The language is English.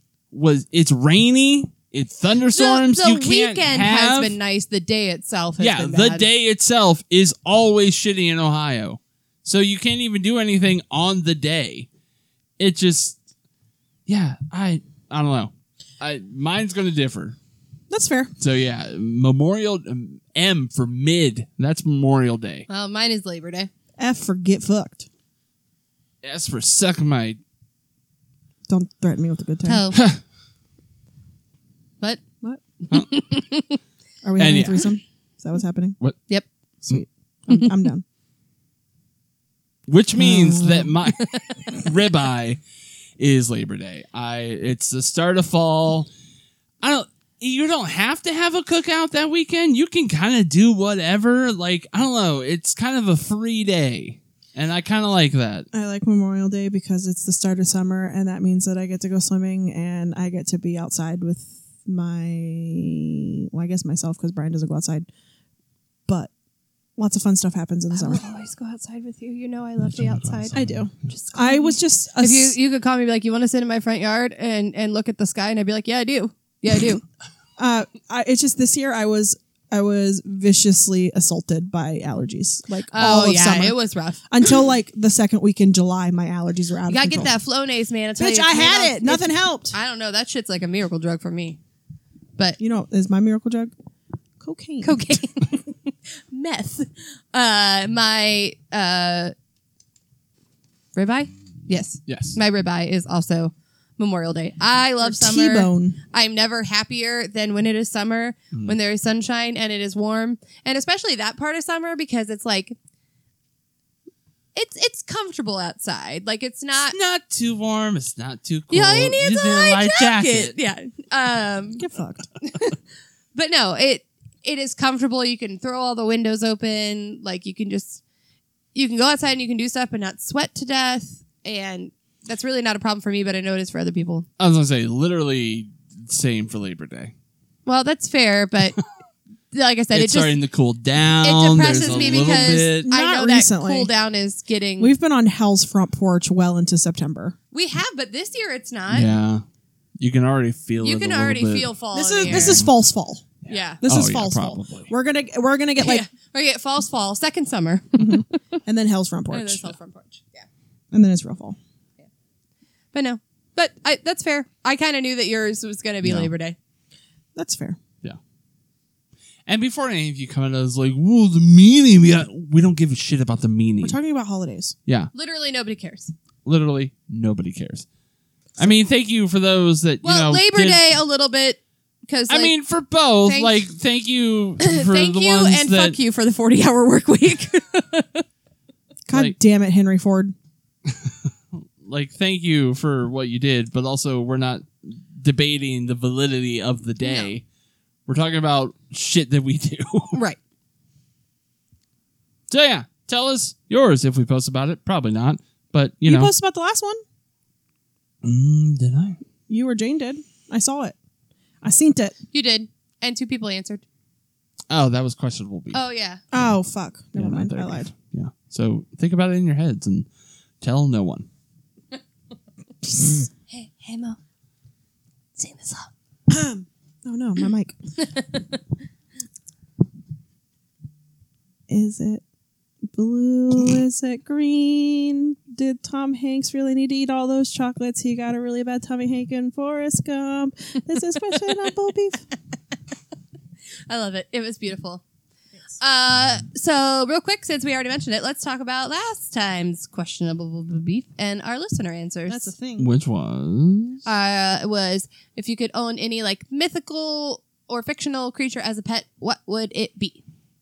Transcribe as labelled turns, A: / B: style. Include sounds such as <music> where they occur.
A: was it's rainy, it's thunderstorms.
B: the, the
A: you can't
B: weekend
A: have,
B: has been nice. The day itself has
A: yeah,
B: been
A: the
B: bad.
A: day itself is always shitty in Ohio, so you can't even do anything on the day. It just, yeah, I I don't know. I mine's gonna differ.
C: That's fair.
A: So yeah, Memorial um, M for mid. That's Memorial Day.
B: Well, mine is Labor Day.
C: F for get fucked.
A: S for suck my.
C: Don't threaten me with a good time.
A: <laughs>
B: Oh. but
C: What?
B: <laughs>
A: Huh.
C: Are we having
A: And
C: a
A: yeah.
C: threesome? Is that what's happening?
B: yep.
C: Sweet. I'm,
B: <laughs>
C: I'm done.
A: Which means
C: Uh.
A: that my ribeye is Labor Day. I it's the start of fall. I don't you don't have to have a cookout that weekend. You can kind of do whatever. Like, I don't know, it's kind of a free day. And I kind of like that.
C: I like Memorial Day because it's the start of summer, and that means that I get to go swimming and I get to be outside with my, well, I guess myself because Brian doesn't go outside, but lots of fun stuff happens in the summer.
B: always go outside with you. You know I love the outside.
C: I do. I was just a
B: If you
C: s-
B: you could call me and be like, you want to sit in my front yard and and look at the sky, and I'd be like, yeah, I do. Yeah, I <laughs> do.
C: uh, I, it's just this year I was I was viciously assaulted by allergies like all of summer
B: Oh, was rough.
C: <clears throat> until like the second week in July my allergies were out.
B: You
C: of
B: gotta
C: control.
B: get that Flonase, man. I tell
C: Bitch,
B: you,
C: I
B: it's made
C: had
B: off-
C: it. Nothing
B: it's-
C: helped.
B: I don't know. That shit's like a miracle drug for me. But
C: you know, is my miracle drug cocaine?
B: <laughs> cocaine, <laughs> meth. Uh, my uh, ribeye. Yes,
A: Yes.
B: my ribeye is also Memorial Day. I love summer.
C: T-bone.
B: I'm never happier than when it is summer, when there is sunshine and it is warm, and especially that part of summer because it's like it's it's comfortable outside. Like it's not
A: It's not too warm, it's not too cold.
B: yeah, I need
A: Just
B: a
A: a
B: light
A: light
B: jacket. Yeah. Um,
C: Get fucked.
B: but no, it it is comfortable. You can throw all the windows open. Like you can just you can go outside and you can do stuff, but not sweat to death. And that's really not a problem for me, but I know it is for other people.
A: I was gonna say literally same for Labor Day.
B: Well, that's fair, but like I said, it just
A: it's starting to cool down.
B: it
A: There's
B: depresses
A: a
B: me
A: little
B: because
A: bit-
B: I
C: Not
B: know
C: recently.
B: that cool down is getting. We've,
C: We've been on hell's front porch well into September.
B: we have, but this year it's not.
A: yeah, you can already feel.
B: You
A: it
B: can
A: a little
B: already
A: bit.
B: feel fall.
C: This
B: in
C: is
B: the
C: this
B: air.
C: is false fall.
B: yeah.
C: This
A: Oh,
C: is
A: yeah,
C: false fall.
A: probably.
C: We're gonna we're gonna get
B: <laughs>
C: like
B: yeah. Right, yeah, falls fall, second summer,
C: and then hell's front
B: and then
C: porch
B: fall front porch. Yeah,
C: and then it's real fall.
B: but no, but I, that's fair. I kind of knew that yours was going to be
A: No.
B: Labor Day.
C: That's fair.
A: And before any of you come in, I was like, "Well, the meaning we got, we don't give a shit about the meaning."
C: We're talking about holidays.
A: yeah,
B: Literally, nobody cares.
A: literally nobody cares. I mean, thank you for those that
B: Well,
A: you know.
B: Labor
A: did-
B: Day a little bit because
A: I
B: <laughs>
A: mean, for both,
B: thank-
A: like,
B: <coughs>
A: thank you for
B: thank
A: the
B: you
A: ones
B: and
A: that
B: fuck you for the forty-hour <laughs> work
A: <laughs>
B: week.
C: God
A: Like-
C: damn it, Henry Ford.
A: like thank you for what you did, but also we're not debating the validity of the day. We're talking about shit that we <laughs> do.
B: right.
A: so yeah, tell us yours if we post about it. Probably not, but you,
C: You,
A: know,
C: posted about the last one.
A: Mm, did I?
C: You or Jane did. I saw it. I seen it.
B: You did, and two people answered.
A: Oh, that was questionable beef.
B: Oh yeah.
C: Oh fuck. Never
A: Yeah,
C: mind.
A: not
C: I
A: their
C: lied.
A: beef. Yeah. So think about it in your heads and tell no one.
B: Hey, hey Mo, sing the song.
C: Oh no, my mic. Is it blue? Is it green? Did Tom Hanks really need to eat all those chocolates? He got a really bad tummy ache in Forrest Gump. This is questionable beef.
B: I love it. It was beautiful. Uh, so real quick, since we already mentioned it, let's talk about last time's questionable beef and our listener answers.
C: thing.
A: Which was
B: uh, was if you could own any like mythical or fictional creature as a pet, what would it be?